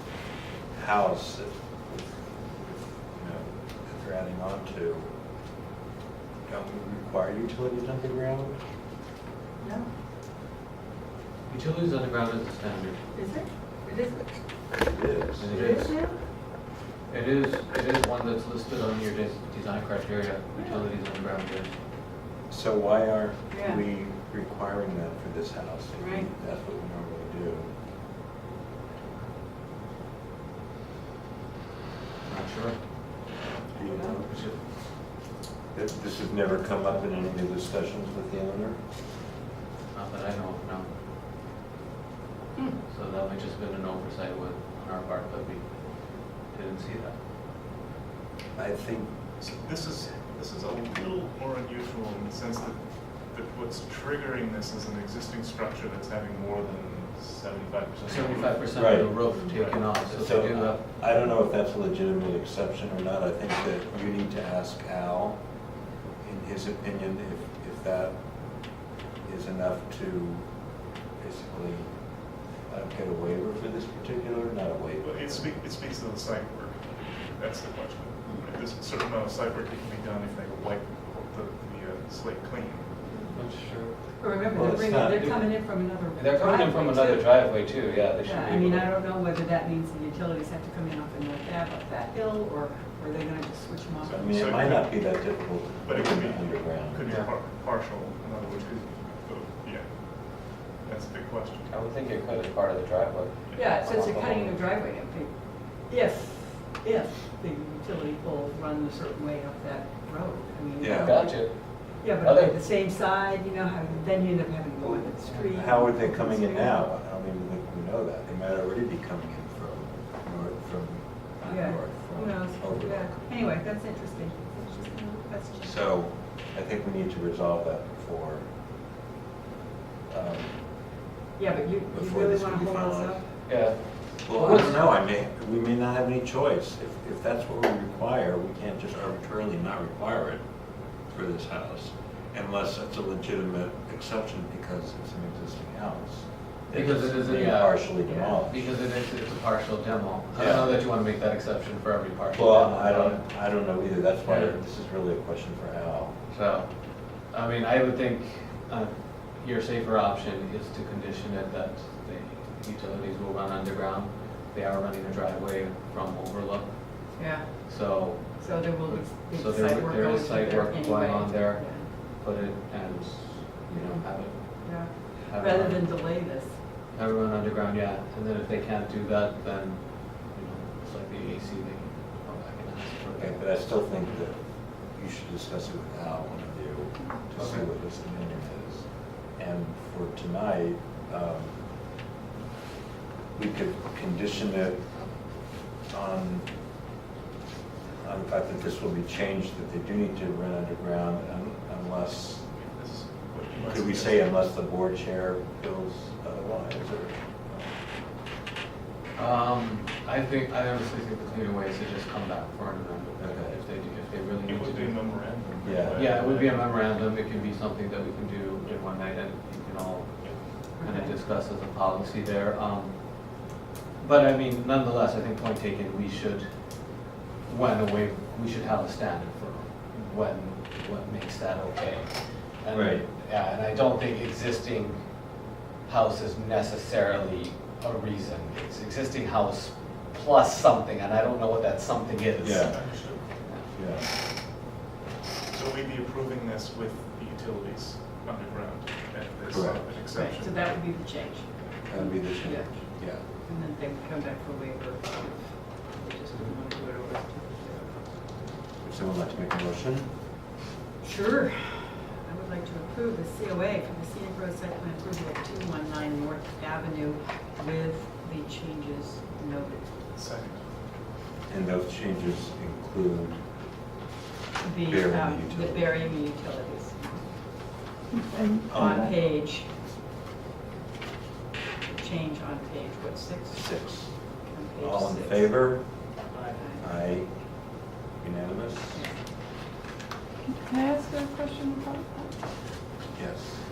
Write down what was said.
house that, you know, that they're adding on to. Don't we require utilities underground? No, Utilities underground is a standard. is it? It is, It is. It it is is. now? It is, it is one that's listed on your des- design criteria, utilities underground is. So why aren't Yeah. we requiring that for this house? I think Right. That's what we normally do. Not sure. Do you know? Is it- Th- This has never come up in any of the discussions with the owner? Not that I know of, no. Hmm. So that might just been an oversight with, on our part, but we didn't see that. I think, So This is, this is a little more unusual in the sense that, that what's triggering this is an existing structure that's having more than seventy-five percent. Seventy-five percent of the Right. roof taken off, so so, uh, they do have, I don't know if that's a legitimate exception or not. I think that you need to ask Al, in his opinion, if, if that is enough to basically uh, get a waiver for this particular, not a waiver. Well, it speaks, it speaks to the site work, that's the question. There's a certain amount of site work that can be done if they wipe the, the uh, slate clean. not sure. But remember, Well, they're it's bringing, not- they're coming in from another. They're coming in from another too. driveway too, yeah, they should Yeah, be. I mean, able to- I don't know whether that means the utilities have to come in off the North Ave up that hill, or are they gonna just switch them off? I mean, it might not be that difficult But to it could be, could underground. be Yeah. par- partial, in other words, it- uh, yeah, that's a big question. I would think it could as part of the driveway. Yeah, since you're cutting a driveway, I think, if, if the utility pole runs a certain way up that road, I mean. Yeah. Gotcha. Yeah, but Other- on the same side, you know, how, then you end up having to go in the street. How are they coming in now? I don't even think we know that. They might already be coming in from north, from, not Yeah, north, who from knows, yeah, Overlook. anyway, that's interesting, That's an interesting little question. So I think we need to resolve that before, um, Yeah, but you, you before really this wanna can be hold us finalized. up? Yeah. Well, I don't know, I may, we may not have any choice. If, if that's what we require, we can't just arbitrarily not require it for this house unless it's a legitimate exception because it's an existing house. Because it is a- Being yeah. Partially Yeah. demolished. Because it is, it's a partial demo. I Yeah. don't know that you want to make that exception for every partial demo. Well, I don't, I don't know either, that's why Yeah. this is really a question for Al. So, I mean, I would think uh, your safer option is to condition it that the utilities will run underground. They are running a driveway from overlook, Yeah, so so there will be be So site there work going would- through there anyway. there is site work going on there. put it and, you know, have it, Yeah, yeah. Have rather it than on. delay this, have it run underground, yeah. And then if they can't do that, then, you know, it's like the AC, they can go back and ask for Okay, but I still think that you should discuss it with Al, one of you, to see what his opinion is. And for tonight, um, we could condition it on, on the fact that this will be changed, that they do need to run underground un- unless, This is what you might could we suggest. say unless the board chair feels otherwise, or? uh, Um, I think, I honestly think the cleaner way is to just come back for an amendment, Okay. if they, do- if they really It need to would be a do. memorandum. Yeah. Yeah, it would be a memorandum, it can be something that we can do in one night, and you can all kind of Okay. discuss as a policy there. Um, But I mean, nonetheless, I think point taken, we should, when a waiver, we should have a standard for when, what makes that okay. And- Right. Yeah, and I don't think existing house is necessarily a reason. It's existing house plus something, and I don't know what that something is. Yeah. Understood. Yeah. So we'd be approving this with the utilities underground, and there's Correct. an right, so exception. that would be the change, That would be the change, yeah. and then they would come back for waiver, if they just wouldn't wanna do it over. Would someone like to make a motion? Sure, I would like to approve the COA for the scenic road site plan approval at 219 North Avenue with the changes noted. Second. And those changes include, Burying The, the um, the utilities. Oh. burying the utilities And on on- page, change on page, what, six? six. On page All in six. favor? Aye. Aye. Unanimous? Can I ask a question about that? Yes.